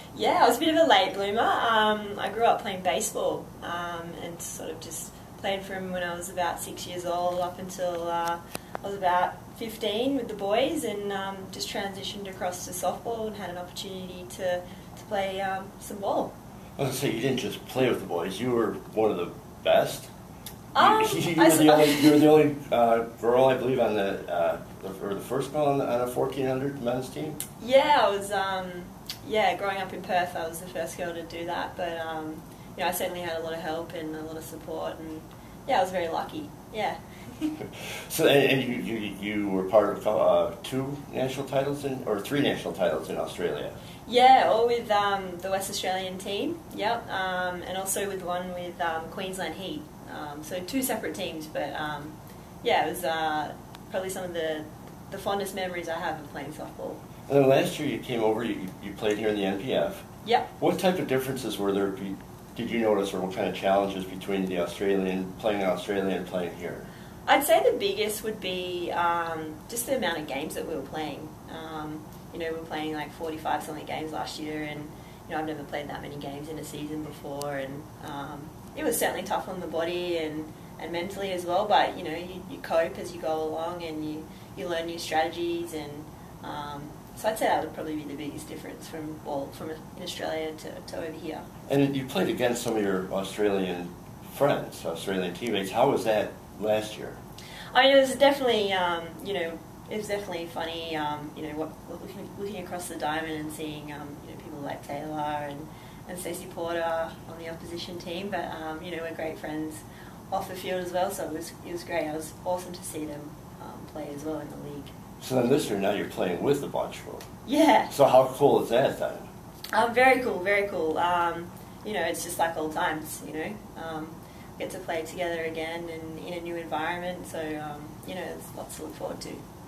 Yeah, I was a bit of a late bloomer. Um, I grew up playing baseball um, and sort of just played from when I was about six years old up until uh, I was about 15 with the boys and um, just transitioned across to softball and had an opportunity to, to play um, some ball. I was going to say, you didn't just play with the boys, you were one of the best. Um, you, you, I were the only, you were the only uh, girl, I believe, on the, uh, the, or the first girl on, the, on a 1400 men's team. Yeah, I was. Um, yeah, growing up in Perth, I was the first girl to do that. But um, you know, I certainly had a lot of help and a lot of support, and yeah, I was very lucky. Yeah. So, and, and you, you, you were part of uh, two national titles in, or three national titles in Australia. Yeah, all with um, the West Australian team. Yep, um, and also with one with um, Queensland Heat. Um, so two separate teams, but um, yeah, it was uh, probably some of the the fondest memories I have of playing softball. And then last year you came over, you, you played here in the NPF. Yep. What type of differences were there, did you notice, or what kind of challenges between the Australian, playing in Australia and playing here? I'd say the biggest would be um, just the amount of games that we were playing. Um, you know, we were playing like 45 something games last year, and you know, I've never played that many games in a season before, and um, it was certainly tough on the body and, and mentally as well. But you know, you, you cope as you go along, and you, you learn new strategies, and um, so I'd say that would probably be the biggest difference from well, from in Australia to, to over here. And you played against some of your Australian friends, Australian teammates. How was that last year? I mean, it was definitely, um, you know, it was definitely funny, um, you know, what, looking, looking across the diamond and seeing, um, you know, people like Taylor and, and Stacey Porter on the opposition team. But, um, you know, we're great friends off the field as well, so it was, it was great. It was awesome to see them um, play as well in the league. So then this year, now you're playing with the bunch. Yeah, So how cool is that then? um, very cool, very cool. Um, you know, it's just like old times, you know. Um, get to play together again and in a new environment, so, um, you know, there's lots to look forward to.